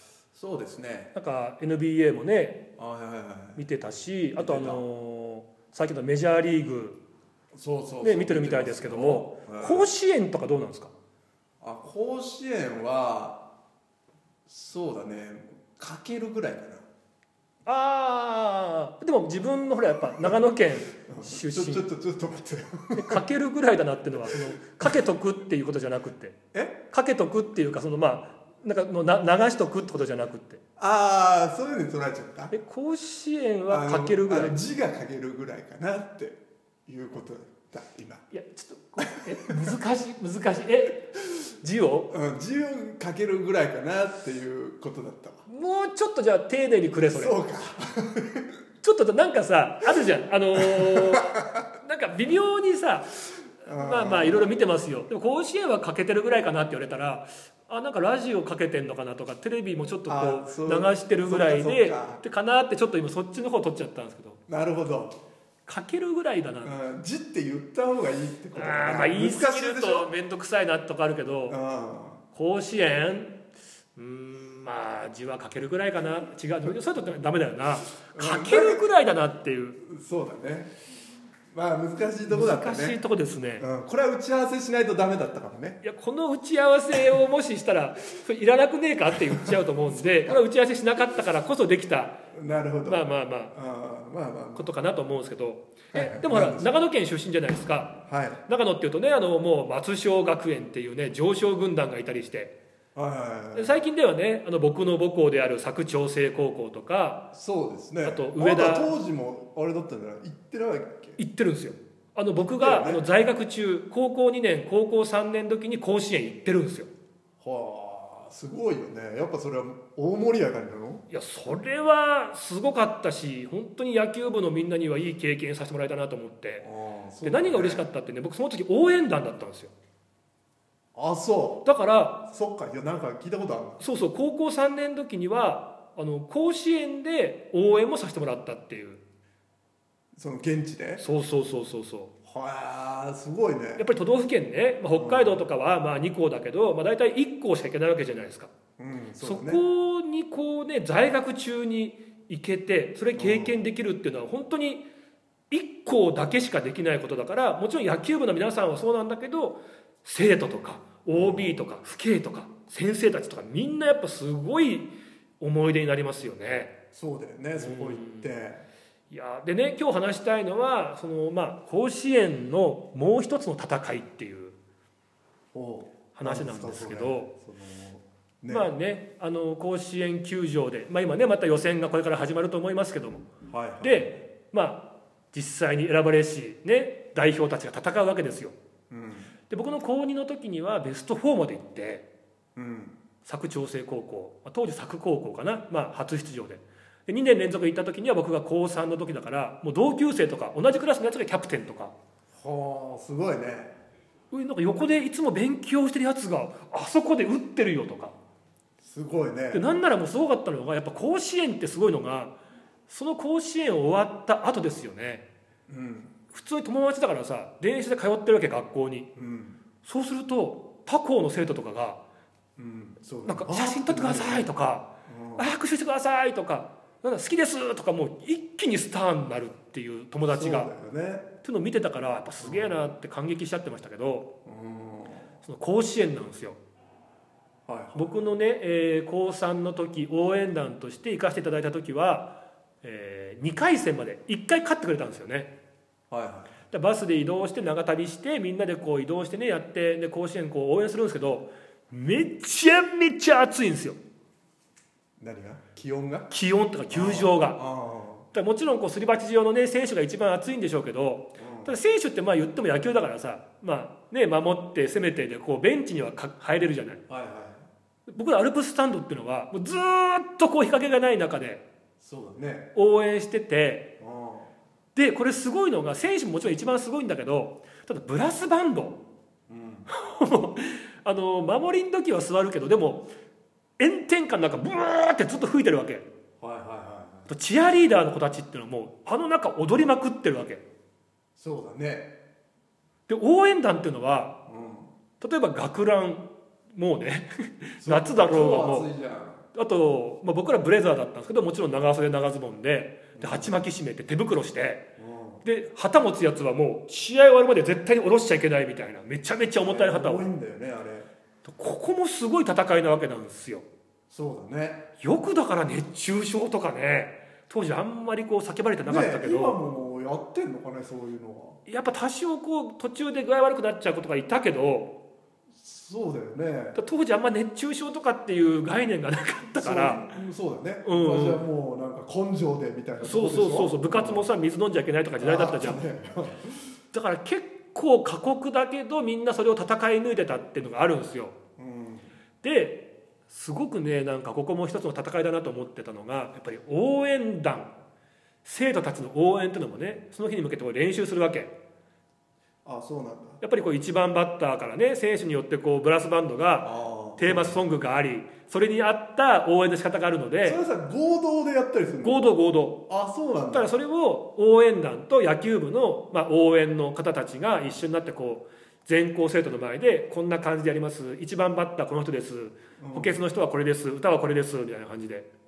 そうですねなんか NBA もねあはいはいはい見てたしあとあ見てたのー最近のメジャーリーグそうそうそうね見てるみたいですけどもはい甲子園とかどうなんですかあ甲子園はそうだねかけるぐらいかなああでも自分のほらやっぱ長野県出ちょちょ身っとちょっと待ってでかけるぐらいだなっていうのはそのかけとくっていうことじゃなくってえかけとくっていうかそのまあなんかのな流しとくってことじゃなくってああそういうの取られちゃったえ甲子園はかけるぐらあいの字がかけるぐらいかなっていうことだ今いやちょっとえ難しい 難しいえ字をうん字をかけるぐらいかなっていうことだったわもうちょっとじゃあ丁寧にくれそれそうかちょっとなんかさあるじゃんあの ーなんか微妙にさまあまあいろいろ見てますよでも甲子園は欠けてるぐらいかなって言われたらあなんかラジオかけてんのかなとかテレビもちょっとこあうそう流してるぐらいそっでかそっかでかなってちょっと今そっちの方取っちゃったんですけどなるほどかけるぐらいだな、あうん字って言った方がいいってことだなーまあ言い過ぎ難しいるでしょと面倒くさいなとかあるけどうん甲子園うーんまあ字はかけるぐらいかな違うでもそういうのってダメだよなかけるぐらいだなっていうそうだねまあ難しいとこだった難しいね、とこですねうん、これは打ち合わせしないとダメだったかもねいやこの打ち合わせをもししたらそれいらなくねえかって言っちゃうと思うんでこれは打ち合わせしなかったからこそできたなるほど、まああまあまーまあまあことかなと思うんですけどはいはえいでもほらなんで長野県出身じゃないですかあはい長野っていうとねあのもう松商学園っていうね上昇軍団がいたりしてはいはいはいで最近ではねあの僕の母校である佐久長聖高校とかそうですねあと上田あなた当時もあれだったんじゃない行ってないっけ行ってるんですよあの僕行っがてあるの在学中高校2年高校3年時に甲子園行ってるんですよはあすごいよねやっぱそれは大盛り上がりなのいやそれはすごかったし本当に野球部のみんなにはいい経験させてもらえたなと思って、あーそうで何が嬉しかかったってね僕その時応援団だったんですよあそだからうそっかいやなんか聞いたことあるそうそう高校3年の時にはあの甲子園で応援もさせてもらったっていうその現地でそうそうそうそうそうはあすごいねやっぱり都道府県ね、まあ、北海道とかはまあ2校だけど、まあ、大体1校しか行けないわけじゃないですかうんそ,、そうだねこにこうね在学中に行けてそれ経験できるっていうのは本当に1校だけしかできないことだからもちろん野球部の皆さんはそうなんだけど生徒とか OB とか父兄とか先生たちとかみんなやっぱすごい思い出になりますよね。そうだよねそこ行っていやーでね今日話したいのはその、まあ、甲子園のもう一つの戦いっていうおう話なんですけど。それそのねまあねあの甲子園球場で、まあ、今ねまた予選がこれから始まると思いますけどもはいはい、でまあ実際に選ばれし、ね、代表たちが戦うわけですようんで僕の高2の時にはベスト4まで行ってうん、佐久長聖高校まあ当時佐久高校かな、まあ、初出場でで2年連続行った時には僕が高3の時だからもう同級生とか同じクラスのやつがキャプテンとかはあすごいねうなんか横でいつも勉強してるやつがあそこで打ってるよとかすごいねでなんならもうすごかったのがやっぱ甲子園ってすごいのがその甲子園終わった後ですよねうん普通に友達だからさ電車で通ってるわけ学校にうんそうすると他校の生徒とかがうんそう「だなねんか写真撮ってください」とか「うん握手してください」とか「なんだ好きです」とかもう一気にスターになるっていう友達がっそうだよねていうのを見てたからやっぱすげえなって感激しちゃってましたけどうんその甲子園なんですよはい僕のね、えー高3の時応援団として行かせていただいた時は、え2回戦まで1回勝ってくれたんですよねはいはでバスで移動して長旅してみんなでこう移動してねやってで甲子園こう応援するんですけどめちゃめちゃ暑いんですよい何が気温が気温とか球場がああだからもちろんこうすり鉢状のね選手が一番暑いんでしょうけどただ選手ってまあ言っても野球だからさまあね守って攻めてでこうベンチにはか入れるじゃないはいはい僕らアルプススタンドっていうのはもうずーっとこう日陰がない中でそうだね応援しててうんでこれすごいのが選手ももちろん一番すごいんだけどただブラスバンドうんあの守りの時は座るけどでも炎天下の中ブワーってずっと吹いてるわけはいはいはいチアリーダーの子たちっていうのはもうあの中踊りまくってるわけそうだねで応援団っていうのはう例えば学ランもうねん、夏だろうがもう超暑いじゃんあと、まあ、僕らブレザーだったんですけどもちろん長袖長ズボンでで鉢巻き締めて手袋してで旗持つやつはもう試合終わるまで絶対に下ろしちゃいけないみたいなめちゃめちゃ重たい旗を重いんだよねあれここもすごい戦いなわけなんですよそうだねよくだから熱中症とかね当時あんまりこう叫ばれてなかったけね、今ど、もやってんのかねそういうのはやっぱ多少こう途中で具合悪くなっちゃうことがいたけどそうだよね当時あんま熱中症とかっていう概念がなかったからそう,、うん、そうだよね、うん昔はもうなんか根性でみたいなそうそうそうそう部活もそさ水飲んじゃいけないとか時代だったじゃんね、だから結構過酷だけどみんなそれを戦い抜いてたっていうのがあるんですよ うん、ですごくねなんかここも一つの戦いだなと思ってたのがやっぱり応援団生徒たちの応援っていうのもねその日に向けてこう練習するわけあそうなんだやっぱりこう1番バッターからね選手によってこうブラスバンドがあテーマソングがありそれに合った応援の仕方があるのそれでさ合同でやったりするの合同合同あそうなだんかだらそれを応援団と野球部の、まあ、応援の方たちが一緒になってこう全校生徒の前でこんな感じでやります1番バッターこの人です補欠の人はこれです歌はこれですみたいな感じで